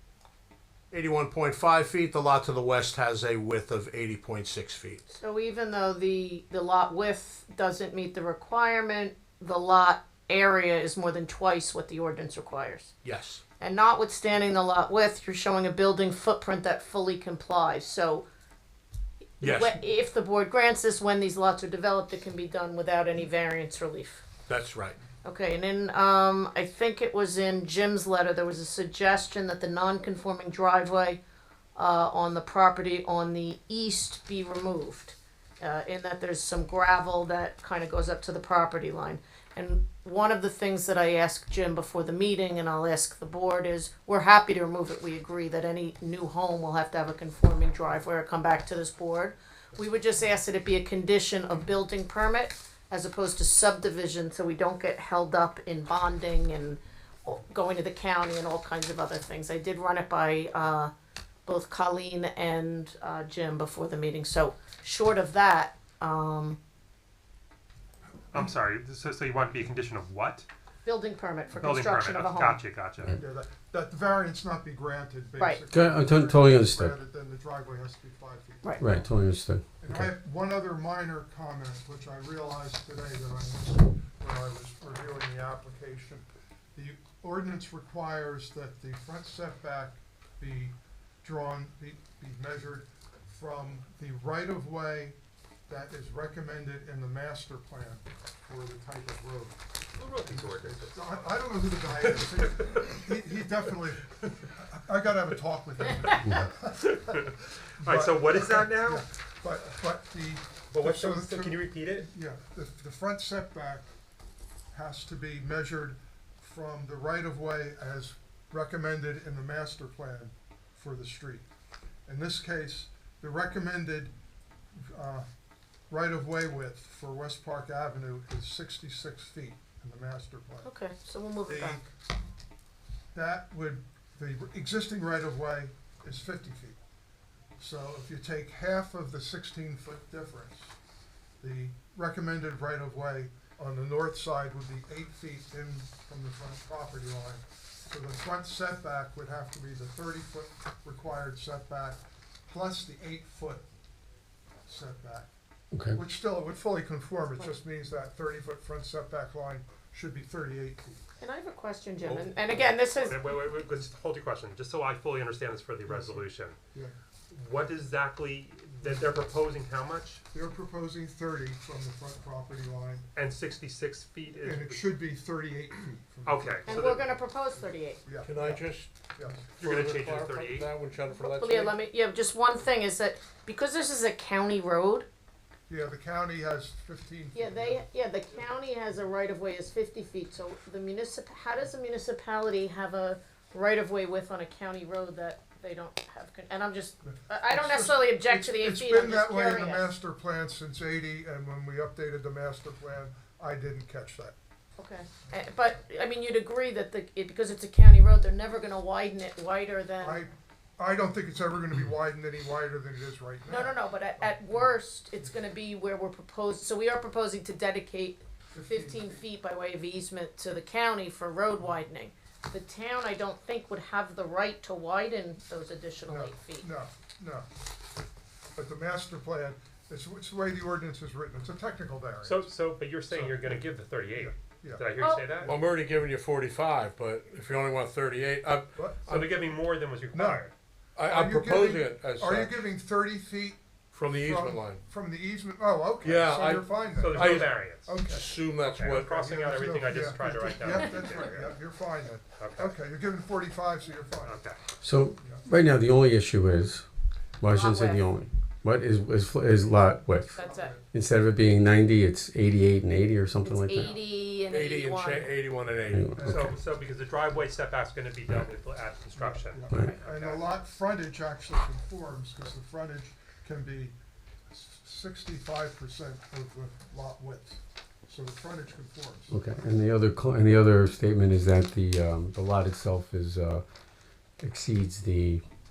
81.5 feet. The lot to the west has a width of 80.6 feet. So even though the, the lot width doesn't meet the requirement, the lot area is more than twice what the ordinance requires. Yes. And notwithstanding the lot width, you're showing a building footprint that fully complies, so. Yes. wh- If the board grants this, when these lots are developed, it can be done without any variance relief. That's right. Okay, and then, um, I think it was in Jim's letter, there was a suggestion that the non-conforming driveway, uh, on the property on the east be removed. Uh, in that there's some gravel that kinda goes up to the property line. And one of the things that I asked Jim before the meeting, and I'll ask the board, is we're happy to remove it, we agree that any new home will have to have a conforming driveway or come back to this board. We would just ask that it be a condition of building permit as opposed to subdivision, so we don't get held up in bonding and going to the county and all kinds of other things. I did run it by, uh, both Colleen and, uh, Jim before the meeting, so short of that, um, I'm sorry. So, so you want to be a condition of what? building permit for Building construction permit. of a home. Gotcha, gotcha. Yeah, that, that the variance not be granted, Right. basically. Okay, I don't- totally If it's understand. granted, Then the driveway has to be five feet. Right. Right, totally understood. And I Okay. have one other minor comment, which I realized today that I missed when I was reviewing the application. The ordinance requires that the front setback be drawn, be, be measured from the right-of-way that is recommended in the master plan for the type of road. I, I don't know who the guy is. He, he definitely, I, I gotta have a talk with him. All right. So what is that now? But, but the. But what, so so, so can you repeat it? Yeah, the, the front setback has to be measured from the right-of-way as recommended in the master plan for the street. In this case, the recommended, uh, right-of-way width for West Park Avenue is sixty-six feet in the master plan. Okay, so we'll move it The, back. that would, the existing right-of-way is fifty feet. So if you take half of the sixteen-foot difference, the recommended right-of-way on the north side would be eight feet in from the front property line. So the front setback would have to be the thirty-foot required setback plus the eight-foot setback. Okay. Which still, would fully conform, it just means that thirty-foot front setback line should be thirty-eight feet. And I have a question, Jim, and, and again, this is, Wait, wait, wait, wait, Just hold your question, just so I fully understand this for the resolution. Yeah. What exactly that they're proposing? How much? They're proposing thirty from the front property line, And 66 feet is. and it should be thirty-eight feet from. the front. Okay. and so we're that- gonna propose thirty-eight. Yeah, Can I just yes. You're further gonna change it to clarify 38? that one, John, for Well, yeah, let me, yeah, just one thing is that, because this is a county road, Yeah, the county has fifteen. Yeah, feet. they, yeah, the county has a right of way is fifty feet, so the municip, how does a municipality have a right of way width on a county road that they don't have, con- and I'm just, I, I don't It's just- necessarily object to the eight It's- feet, I'm just It's been that way in the curious. master plan since eighty, and when we updated the master plan, I didn't catch that. Okay, Eh, but, I mean, you'd agree that the, it, because it's a county road, they're never gonna widen it wider than. I, I don't think it's ever gonna be widened any wider than it is right now. No, no, no, but at, at worst, it's gonna be where we're proposed, so we are proposing to dedicate fifteen feet by way of easement to the county for road widening. The town, I don't think, would have the right to widen those additional No, eight feet. no, no. But the master plan, it's, it's the way the ordinance is written, it's a technical variance. So, so, but you're saying you're gonna give the 38. Yeah. Did I hear you say that? Well, I'm already giving you 45, but if you only want 38, I, But- So they're giving more than was required. I, Are I'm you proposing giving- it as Are you such, giving thirty feet from the easement from, line. from the easement? Oh, okay, Yeah, so I- you're fine So then. there's no I- variance. Okay. Assume that's Okay, I'm what, crossing out There's everything no- I just yeah, tried to yeah, write down. Yeah, that's right, yeah, you're fine then. Okay. Okay, you're giving forty-five, so you're fine. Okay. So right now, the only issue is, well, I shouldn't say the Lot only. What is is fl- is lot width? That's it. Instead of it being ninety, it's eighty-eight and eighty or something It's like that. eighty and 80 and cha- eighty-one. 81 and 80. Anyway, So, okay. so because the driveway setback's gonna be dealt with at construction. Yeah. Right. And the lot frontage actually conforms, because the frontage can be sixty-five percent of the lot width. So the frontage conforms. Okay. And the other cl- and the other statement is that the um, the lot itself is uh, exceeds the